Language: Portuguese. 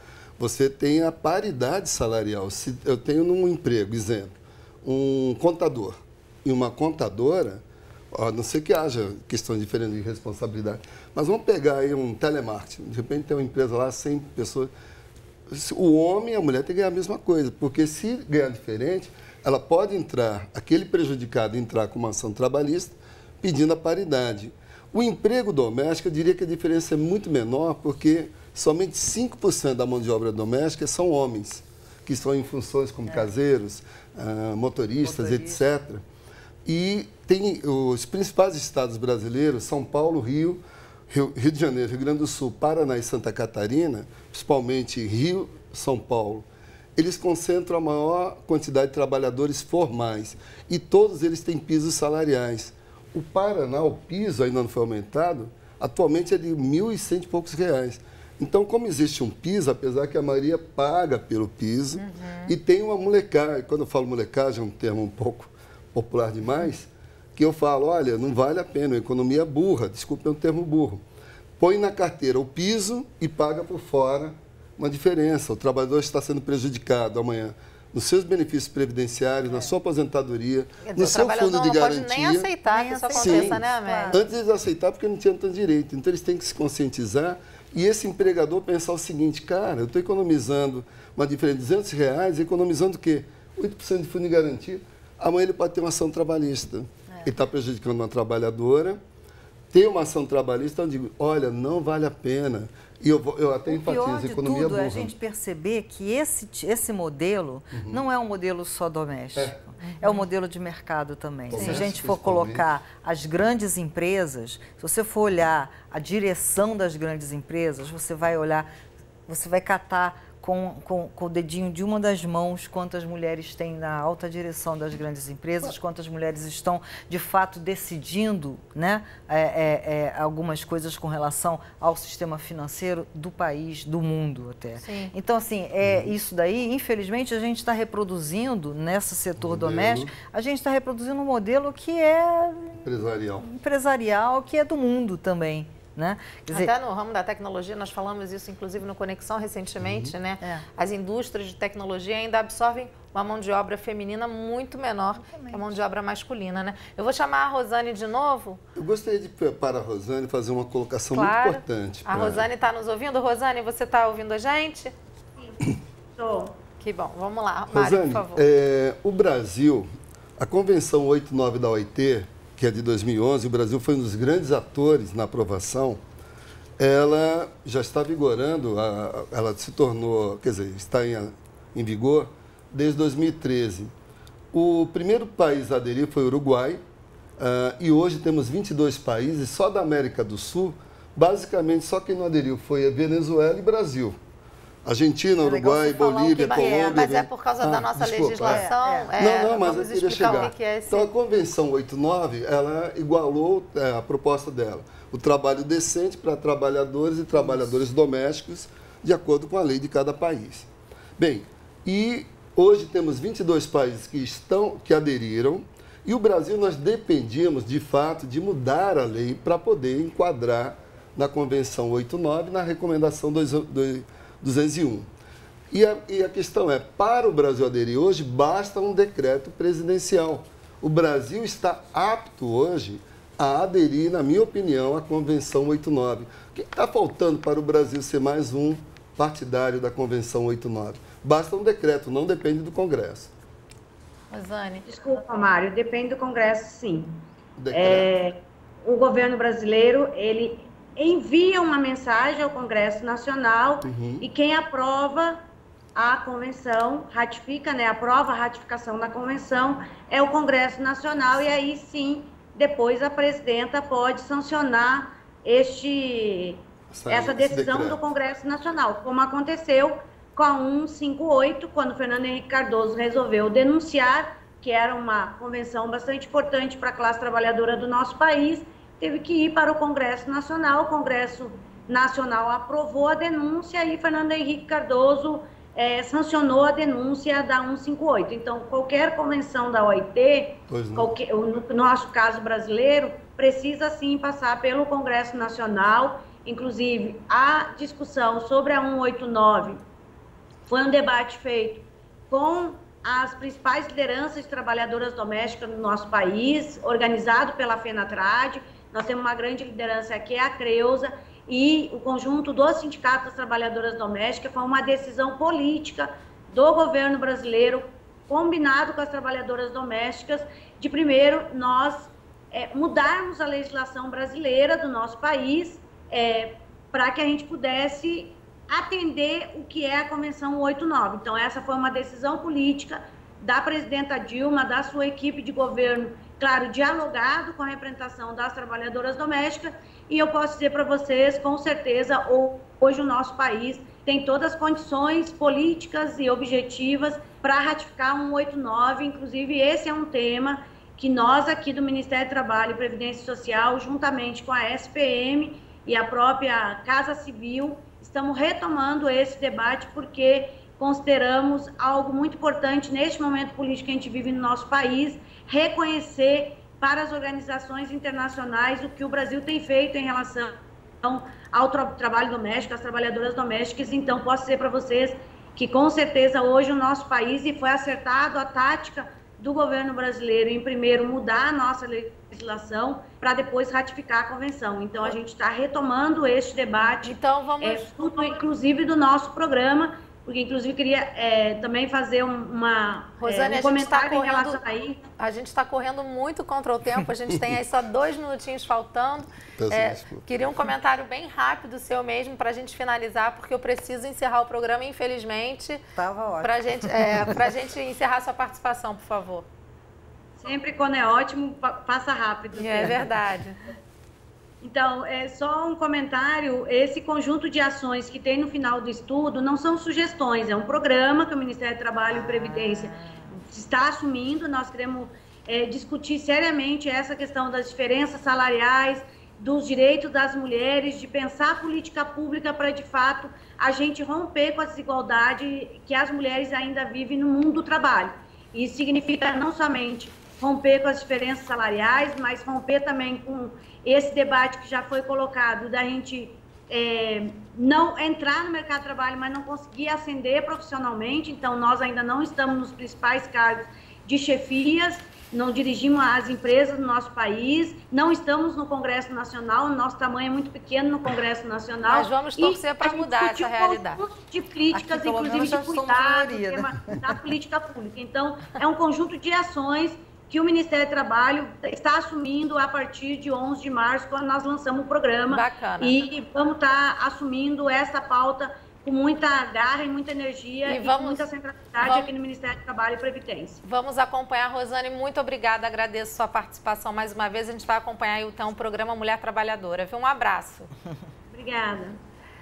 você tem a paridade salarial. Se eu tenho num emprego, exemplo, um contador e uma contadora, a não sei que haja questões diferentes de responsabilidade, mas vamos pegar aí um telemarketing, de repente tem uma empresa lá, 100 pessoas, o homem e a mulher tem que ganhar a mesma coisa, porque se ganhar diferente, ela pode entrar, aquele prejudicado entrar com uma ação trabalhista pedindo a paridade. O emprego doméstico, eu diria que a diferença é muito menor, porque somente 5% da mão de obra doméstica são homens, que estão em funções como é. caseiros, uh, motoristas, Motorista. etc. E tem os principais estados brasileiros, São Paulo, Rio, Rio, Rio de Janeiro, Rio Grande do Sul, Paraná e Santa Catarina, principalmente Rio, São Paulo, eles concentram a maior quantidade de trabalhadores formais e todos eles têm pisos salariais. O Paraná, o piso ainda não foi aumentado, atualmente é de R$ 1.100 e poucos reais. Então, como existe um piso, apesar que a maioria paga pelo piso, uhum. e tem uma molecagem, quando eu falo molecagem, é um termo um pouco popular demais, que eu falo, olha, não vale a pena, a economia é burra, desculpe, é um termo burro. Põe na carteira o piso e paga por fora uma diferença. O trabalhador está sendo prejudicado amanhã nos seus benefícios previdenciários, é. na sua aposentadoria, dizer, no seu fundo de garantia. Não pode nem aceitar nem que isso aconteça, né, Amélia? Antes de aceitar, porque não tinha tanto direito. Então, eles têm que se conscientizar e esse empregador pensar o seguinte, cara, eu estou economizando uma diferença de 200 reais, economizando o quê? 8% de fundo de garantia. Amanhã ele pode ter uma ação trabalhista. É. Ele está prejudicando uma trabalhadora, tem uma ação trabalhista, eu digo, olha, não vale a pena. E eu, eu até o enfatizo, pior de economia tudo é a gente perceber que esse, esse modelo uhum. não é um modelo só doméstico. É. É um modelo de mercado também. Se a gente for colocar as grandes empresas, se você for olhar a direção das grandes empresas, você vai olhar, você vai catar com, com, com, o dedinho de uma das mãos quantas mulheres têm na alta direção das grandes empresas, quantas mulheres estão de fato decidindo né, é, é, é, algumas coisas com relação ao sistema financeiro do país, do mundo até. Sim. Então, assim, é uhum. isso daí, infelizmente, a gente está reproduzindo nesse setor modelo. doméstico, a gente está reproduzindo um modelo que é empresarial. empresarial, que é do mundo também. Né? Dizer, Até no ramo da tecnologia, nós falamos isso inclusive no Conexão recentemente, uhum. né? É. As indústrias de tecnologia ainda absorvem uma mão de obra feminina muito menor que a mão de obra masculina, né? Eu vou chamar a Rosane de novo. Eu gostaria de, para a Rosane, fazer uma colocação claro. muito importante. A Rosane está nos ouvindo? Rosane, você está ouvindo a gente? Sim, estou. Que bom, vamos lá. Mário, Rosane, por favor. É, o Brasil, a Convenção 89 da OIT, que é de 2011, o Brasil foi um dos grandes atores na aprovação, ela já está vigorando, ela se tornou, quer dizer, está em, em vigor desde 2013. O primeiro país a aderir foi o Uruguai, uh, e hoje temos 22 países, só da América do Sul, basicamente só quem não aderiu foi a Venezuela e Brasil. Argentina, é Uruguai, Bolívia, é, Colômbia. Mas é por causa ah, da nossa desculpa, legislação. É, é. não, não, mas eu queria chegar. Que é então, a Convenção 89, ela igualou é, a proposta dela. O trabalho decente para trabalhadores e trabalhadores domésticos, de acordo com a lei de cada país. Bem, e hoje temos 22 países que estão, que aderiram, e o Brasil nós dependíamos, de fato, de mudar a lei para poder enquadrar na Convenção 89, na recomendação 2 201. E a, e a questão é, para o Brasil aderir hoje, basta um decreto presidencial. O Brasil está apto hoje a aderir, na minha opinião, à Convenção 89. O que está faltando para o Brasil ser mais um partidário da Convenção 89? Basta um decreto, não depende do Congresso. Rosane. Desculpa, Mário, depende do Congresso, sim. É, o governo brasileiro, ele envia uma mensagem ao Congresso Nacional uhum. e quem aprova a convenção, ratifica, né, aprova a ratificação da convenção, é o Congresso Nacional, e aí sim, depois a presidenta pode sancionar este, essa, essa decisão do Congresso Nacional, como aconteceu com a 158, quando Fernando Henrique Cardoso resolveu denunciar que era uma convenção bastante importante para a classe trabalhadora do nosso país, teve que ir para o Congresso Nacional. O Congresso Nacional aprovou a denúncia e Fernando Henrique Cardoso é, sancionou a denúncia da 158. Então, qualquer convenção da OIT, qualquer, no nosso caso brasileiro, precisa sim passar pelo Congresso Nacional. Inclusive, a discussão sobre a 189 foi um debate feito com as principais lideranças trabalhadoras domésticas no nosso país, organizado pela FENATRAD, nós temos uma grande liderança aqui, é a Creuza, e o conjunto dos sindicatos das trabalhadoras domésticas foi uma decisão política do governo brasileiro, combinado com as trabalhadoras domésticas, de primeiro nós é, mudarmos a legislação brasileira do nosso país é, para que a gente pudesse atender o que é a Convenção 89. Então, essa foi uma decisão política da presidenta Dilma, da sua equipe de governo claro, dialogado com a representação das trabalhadoras domésticas, e eu posso dizer para vocês, com certeza, hoje o nosso país tem todas as condições políticas e objetivas para ratificar 189, inclusive esse é um tema que nós aqui do Ministério do Trabalho e Previdência Social, juntamente com a SPM e a própria Casa Civil, estamos retomando esse debate porque consideramos algo muito importante neste momento político que a gente vive no nosso país, reconhecer para as organizações internacionais o que o Brasil tem feito em relação ao tra trabalho doméstico, às trabalhadoras domésticas. Então, posso dizer para vocês que, com certeza, hoje o nosso país, e foi acertado a tática do governo brasileiro em primeiro mudar a nossa legislação para depois ratificar a convenção. Então, a gente está retomando este debate, então, vamos... é, fruto, inclusive, do nosso programa, porque inclusive queria é, também fazer uma Rosane, é, um comentário tá correndo, em relação a isso. A gente está correndo muito contra o tempo, a gente tem aí só dois minutinhos faltando. É, queria um comentário bem rápido seu mesmo para a gente finalizar, porque eu preciso encerrar o programa, infelizmente. Estava ótimo. Para gente, é, a gente encerrar sua participação, por favor. Sempre quando é ótimo, passa rápido. É verdade. Então, é só um comentário: esse conjunto de ações que tem no final do estudo não são sugestões, é um programa que o Ministério do Trabalho e Previdência está assumindo. Nós queremos é, discutir seriamente essa questão das diferenças salariais, dos direitos das mulheres, de pensar política pública para, de fato, a gente romper com a desigualdade que as mulheres ainda vivem no mundo do trabalho. Isso significa não somente romper com as diferenças salariais, mas romper também com esse debate que já foi colocado da gente é, não entrar no mercado de trabalho, mas não conseguir ascender profissionalmente. Então, nós ainda não estamos nos principais cargos de chefias, não dirigimos as empresas no nosso país, não estamos no Congresso Nacional, nosso tamanho é muito pequeno no Congresso Nacional. Mas vamos torcer para mudar essa realidade. De políticas, Aqui, inclusive de cuidado, tema da política pública. Então, é um conjunto de ações que o Ministério do Trabalho está assumindo a partir de 11 de março, quando nós lançamos o programa. Bacana. E vamos estar assumindo essa pauta com muita garra e muita energia e, vamos, e muita centralidade vamos, aqui no Ministério do Trabalho e Previdência. Vamos acompanhar, Rosane, muito obrigada, agradeço sua participação mais uma vez. A gente vai acompanhar então o programa Mulher Trabalhadora. Um abraço. Obrigada.